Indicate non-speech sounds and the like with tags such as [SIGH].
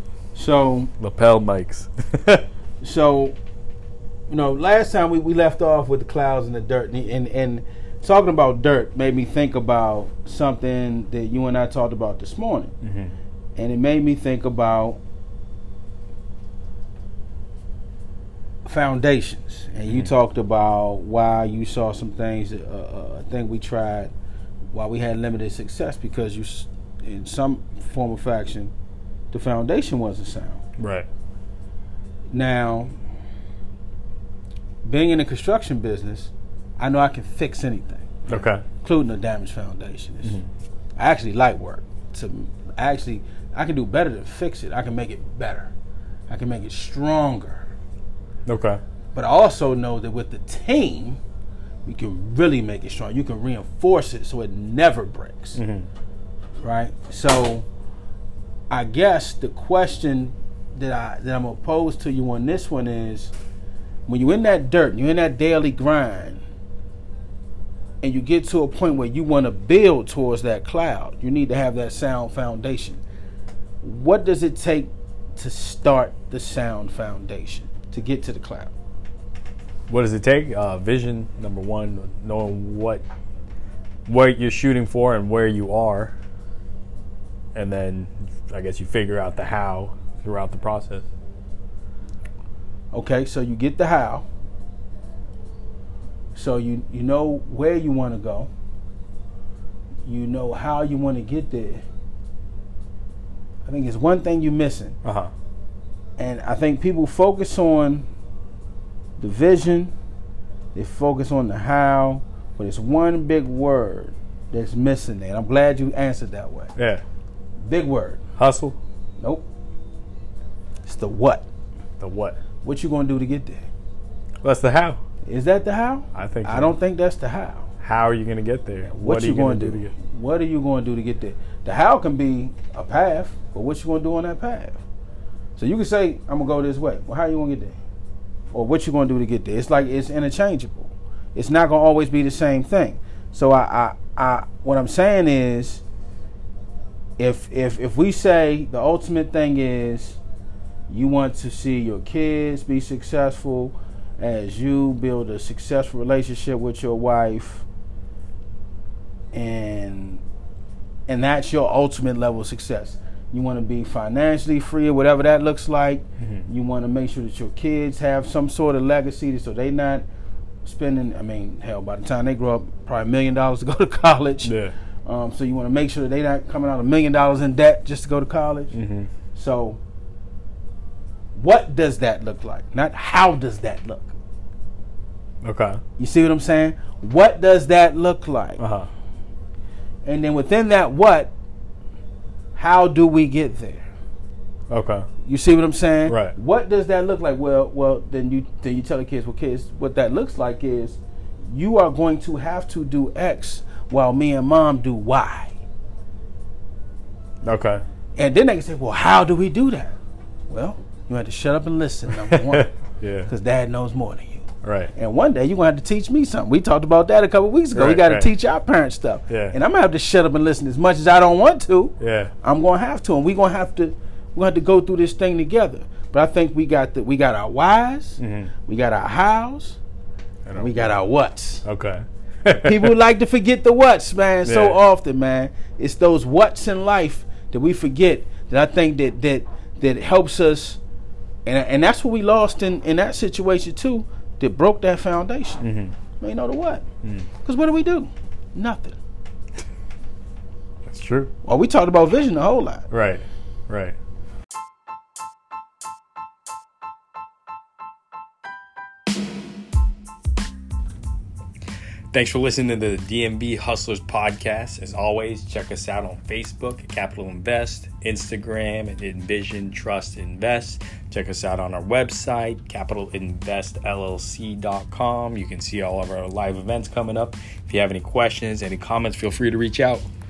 So Lapel mics. [LAUGHS] so you know last time we, we left off with the clouds and the dirt and, and and talking about dirt made me think about something that you and i talked about this morning and it made me think about foundations and you talked about why you saw some things that, uh, uh, i think we tried why we had limited success because you s- in some form of faction the foundation wasn't sound right. now, being in the construction business, I know I can fix anything, Okay. including a damaged foundation. It's- I actually like work. To I actually, I can do better than fix it. I can make it better. I can make it stronger. Okay. But I also know that with the team, we can really make it strong. You can reinforce it so it never breaks. Right? So I guess the question that I that I'm gonna pose to you on this one is when you're in that dirt, you're in that daily grind, and you get to a point where you wanna build towards that cloud, you need to have that sound foundation. What does it take to start the sound foundation to get to the cloud? What does it take? Uh, vision number one, knowing what what you're shooting for and where you are, and then I guess you figure out the how throughout the process. Okay, so you get the how. So you you know where you want to go. You know how you want to get there. I think it's one thing you're missing, Uh huh. and I think people focus on the vision. They focus on the how, but it's one big word that's missing there. And I'm glad you answered that way. Yeah. Big word. Hustle. Nope. It's the what. The what? What you gonna do to get there? That's the how. Is that the how? I think. I so. don't think that's the how. How are you going to get there? What, are you going to gonna do? get- What are you going to do to get there? The how can be a path, but what you going to do on that path? So you can say, "I'm gonna go this way." Well, how you gonna get there? Or what you gonna do to get there? It's like it's interchangeable. It's not gonna always be the same thing. So I, I, I what I'm saying is, if if if we say the ultimate thing is, you want to see your kids be successful, as you build a successful relationship with your wife, and and that's your ultimate level of success. You want to be financially free, or whatever that looks like. You want to make sure that your kids have some sort of legacy, so they not spending. I mean, hell, by the time they grow up, probably a million dollars to [LAUGHS] go to college. Yeah. Um, so you want to make sure that they not coming out a million dollars in debt just to go to college. Mhm. So, what does that look like? Not how does that look. Okay. You see what I'm saying? What does that look like? Uh huh. And then within that what, how do we get there? Okay. You see what I'm saying? Right. What does that look like? Well, well, then you then you tell the kids, well, kids, what that looks like is you are going to have to do X while me and mom do Y. Okay. And then they can say, well, how do we do that? Well, you have to shut up and listen, number [LAUGHS] one, yeah. because dad knows more than you. Right. And one day you're gonna have to teach me something. We talked about that a couple weeks ago. we Right, got to right. teach our parents stuff. Yeah. And I'm gonna have to shut up and listen as much as I don't want to. Yeah. I'm gonna have to, and we're gonna have to we're gonna have to go through this thing together. But I think we got the we got our whys, Mhm. we got our hows, And and we got our whats. [LAUGHS] Okay. People like to forget the whats, man, so Yeah. often, man. It's those whats in life that we forget that I think that that that helps us and and that's what we lost in, in that situation too, that broke that foundation. Mhm. Man, you know the what? Because what do we do? Nothing. That's true. Well, we talked about vision a whole lot. Right. Right. Thanks for listening to the DMV Hustlers podcast. As always, check us out on Facebook at Capital Invest, Instagram at Envision Trust Invest. Check us out on our website, capitalinvestllc.com. You can see all of our live events coming up. If you have any questions, any comments, feel free to reach out.